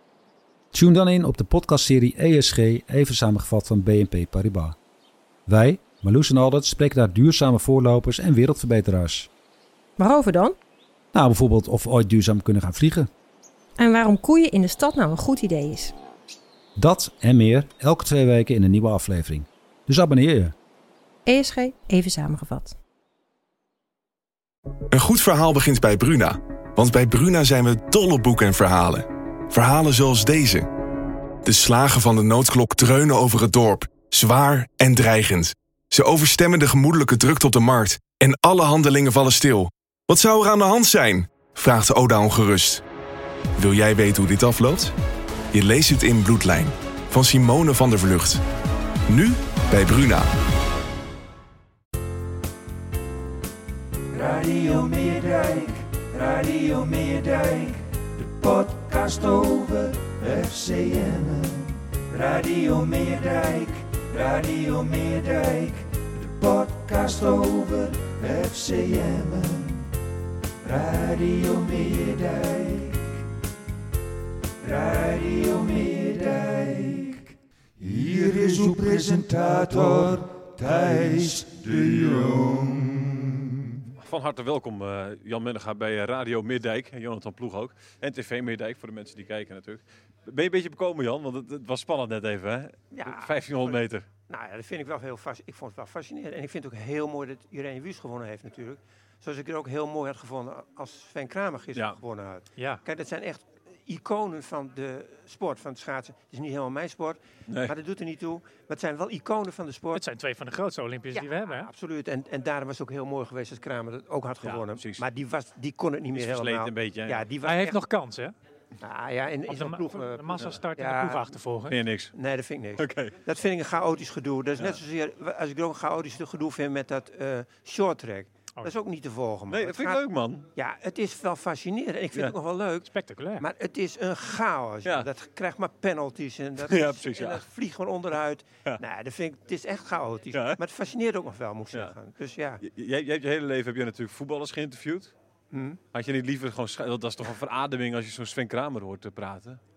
Tune dan in op de podcastserie ESG, even samengevat van BNP Paribas. Wij, Marloes en Aldert, spreken daar duurzame voorlopers en wereldverbeteraars. Waarover dan? Nou, bijvoorbeeld of we ooit duurzaam kunnen gaan vliegen. En waarom koeien in de stad nou een goed idee is? Dat en meer, elke twee weken in een nieuwe aflevering. Dus abonneer je. ESG E even samengevat. Een goed verhaal begint bij Bruna. Want bij Bruna zijn we dol op boeken en verhalen. Verhalen zoals deze. De slagen van de noodklok dreunen over het dorp, zwaar en dreigend. Ze overstemmen de gemoedelijke drukte op de markt en alle handelingen vallen stil. Wat zou er aan de hand zijn? vraagt Oda ongerust. Wil jij weten hoe dit afloopt? Je leest het in Bloedlijn van Simone van der Vlucht. Nu bij Bruna. Radio Meerdijk, Radio Meerdijk, de podcast over FCM. Radio Meerdijk, Radio Meerdijk, de podcast over FCM. Radio Meerdijk, Radio Meerdijk. Hier is uw presentator Thijs de Jong. Van harte welkom eh, Jan Mennega bij eh, Radio Middijk en Jonathan Ploeg ook. En TV Middijk voor de mensen die kijken natuurlijk. Ben je een beetje bekomen Jan? Want het, het was spannend net even hè? 1500 meter. Nou ja, dat vind ik wel heel fas- Ik vond het wel fascinerend. En ik vind het ook heel mooi dat Irene Wüst gewonnen heeft natuurlijk. Zoals ik het ook heel mooi had gevonden als Sven Kramer gisteren Ja. gewonnen had. Ja. Kijk, dat zijn echt iconen van de sport, van het schaatsen. Het is niet helemaal mijn sport, Nee. maar dat doet er niet toe. Maar het zijn wel iconen van de sport. Het zijn twee van de grootste Olympiërs die we hebben. Hè? Absoluut. En, en daarom was het ook heel mooi geweest dat Kramer dat ook had Ja, gewonnen. precies. maar die, was, die kon het niet meer Is versleten helemaal. een beetje, hè? Ja, die was Hij heeft echt- nog kans, hè? Ah, ja, en Op is de, een ma- ploeg... voor de eh, massastart en ja. de ploeg achtervolgen. Meer niks. Nee, dat vind ik niks. Oké. Dat vind ik een chaotisch gedoe. Dat is net zozeer, als ik er ook een chaotisch gedoe vind met dat eh short track. Dat is ook niet te volgen. man. Oh. Nee, dat Het vind ik gaat- leuk man. Ja, het is wel fascinerend. En ik vind Ja. het nog wel leuk. Spectaculair. Maar het is een chaos. Ja. joh. Dat krijgt maar penalties. En dat, Ja, is- precies, en ja. dat vliegt gewoon onderuit. Ja. Nou, dat vind ik, het is echt chaotisch. Ja, hè? maar het fascineert ook nog wel, moet ik Ja. zeggen. Dus ja. J- Jij, jij hebt je hele leven heb je natuurlijk voetballers geïnterviewd. Hm. Had je niet liever gewoon... scha- Dat is toch een verademing als je zo'n Sven Kramer hoort te praten?